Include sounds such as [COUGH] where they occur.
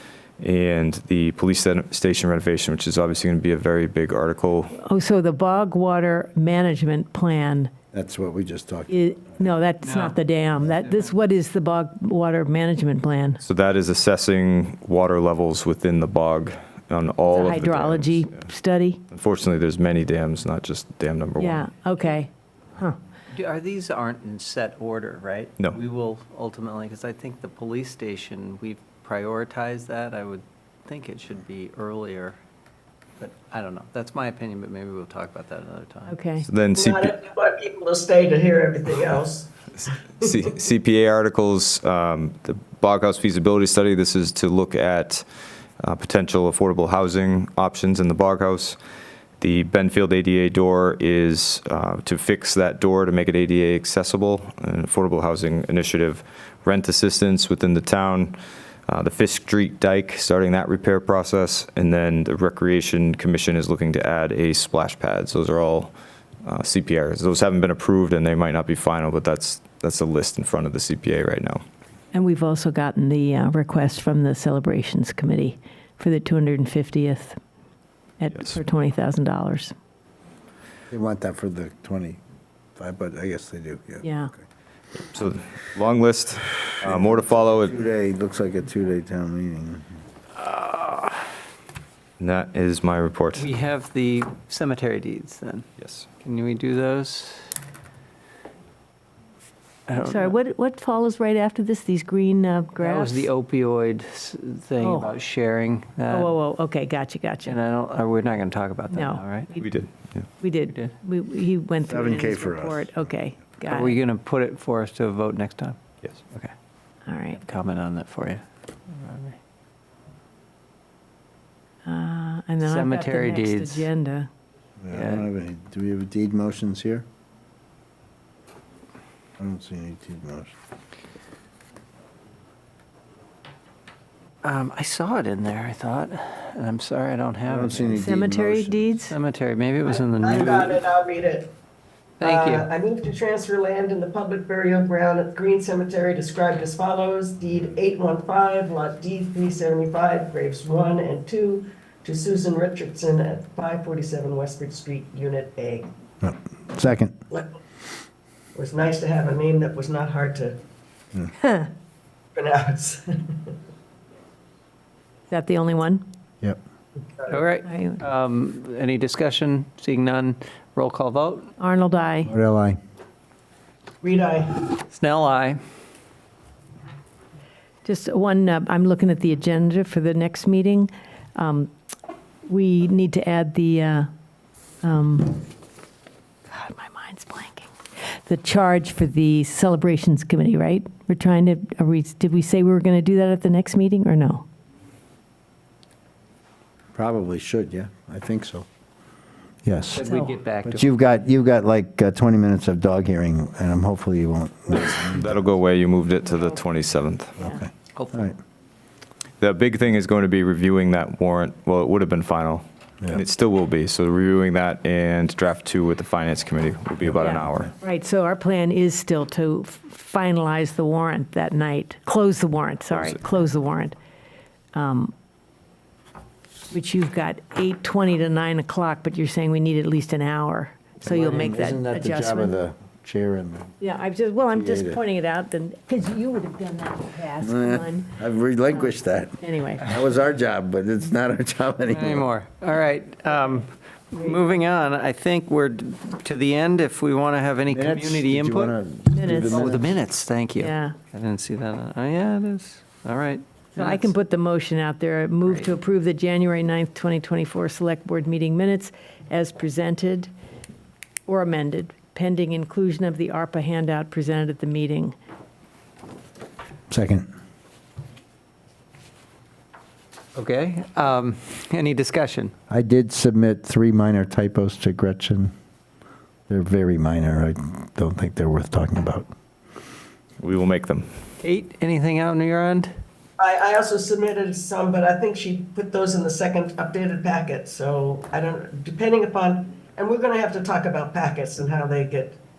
and the police sta- station renovation, which is obviously going to be a very big article. Oh, so the bog water management plan That's what we just talked. is, no, that's not the dam. That, this, what is the bog water management plan? So that is assessing water levels within the bog on all of the dams. Hydrology study? Unfortunately, there's many dams, not just dam number one. Yeah, okay. Do- Are these aren't in set order, right? No. We will ultimately, because I think the police station, we've prioritized that. I would think it should be earlier, but I don't know. That's my opinion, but maybe we'll talk about that another time. Okay. So Then Why CP, don't you want people to stay to hear everything else? C- CPA articles, um, the Boghouse feasibility study, this is to look at uh, potential affordable housing options in the Boghouse. The Benfield ADA door is uh, to fix that door to make it ADA accessible, an affordable housing initiative, rent assistance within the town, uh, the Fisk Street dike, starting that repair process, and then the Recreation Commission is looking to add a splash pad. So Those are all uh, CPRs. Those haven't been approved and they might not be final, but that's, that's the list in front of the CPA right now. And we've also gotten the uh, request from the celebrations committee for the 250th at, Yes. for $20,000. They want that for the 25, but I guess they do, yeah. Yeah. Okay. So, long list, uh, more to follow, and Two-day, looks like a two-day town meeting. that is my report. We have the cemetery deeds then. Yes. Can we do those? I don't Sorry, know. what, what follows right after this, these green uh, That was graphs? the opioid s- thing Oh. about sharing that. Oh, oh, oh, okay, gotcha, And gotcha. I don't, uh, we're not going to talk about that No. now, right? We did, yeah. We did, did. we, he went through it in 7K his for us. report. Okay, Are got we it. going to put it for us to vote next time? Yes. Okay. All right. Comment on that for you. Uh, And then I've got the Cemetery next deeds. agenda. Yeah, I don't have any, do we have deed motions here? I don't see any deed motions. Um, I saw it in there, I thought, and I'm sorry I don't I have don't see it. any deed Cemetery motions. deeds? Cemetery, maybe it was in the I got new. it, I'll read it. Thank Uh, you. I move to transfer land in the public burial ground at Green Cemetery described as follows. Deed 815, Lot D 375, Graves 1 and 2, to Susan Richardson at 547 Westford Street, Unit A. Second. It was nice to have a name that was not hard to Hmm. pronounce. [LAUGHS] Is that the only one? Yep. All right. I- Um, any discussion? Seeing none, roll call vote. Arnold, I. What L I? Reed, I, Snell, aye. Just one, uh, I'm looking at the agenda for the next meeting. Um, We need to add the, uh, um, God, my mind's blanking, the charge for the celebrations committee, right? We're trying to, are we, did we say we were going to do that at the next meeting, or no? Probably should, yeah, I think so. Yes. Did we get back But to? you've got, you've got like uh, 20 minutes of dog hearing, and I'm hopefully you won't. That'll go away, you moved it to the 27th. Okay, all Hopefully. right. The big thing is going to be reviewing that warrant, well, it would have been final, and Yeah. it still will be, so reviewing that and draft two with the Finance Committee will be about an Yeah. hour. Right, so our plan is still to f- finalize the warrant that night, close the warrant, sorry, Close it. close the warrant. Um, Which you've got 8:20 to 9 o'clock, but you're saying we need at least an hour, so you'll make that Isn't that the job of adjustment. the chair and the? Yeah, I've just, well, I'm just Creative. pointing it out, then, because you would have done that in the past, come on. I've relinquished that. Anyway, That was our job, but it's not our job anymore. Anymore. All right. Um, moving on, I think we're d- to the end. If we want to have any Minutes? community Did you wanna input. do the Minutes. Oh, the minutes, thank you. Yeah. I didn't see that. on- Oh, yeah, it is. All right. so I can Minutes. put the motion out there, move to Great. approve the January 9th, 2024 Select Board Meeting Minutes as presented or amended, pending inclusion of the ARPA handout presented at the meeting. Second. Okay. Um, any discussion? I did submit three minor typos to Gretchen. They're very minor. I don't think they're worth talking about. We will make them. Eight, anything out on your end? I, I also submitted some, but I think she put those in the second updated packet, so I don't, depending upon, and we're gonna have to talk about packets and how they get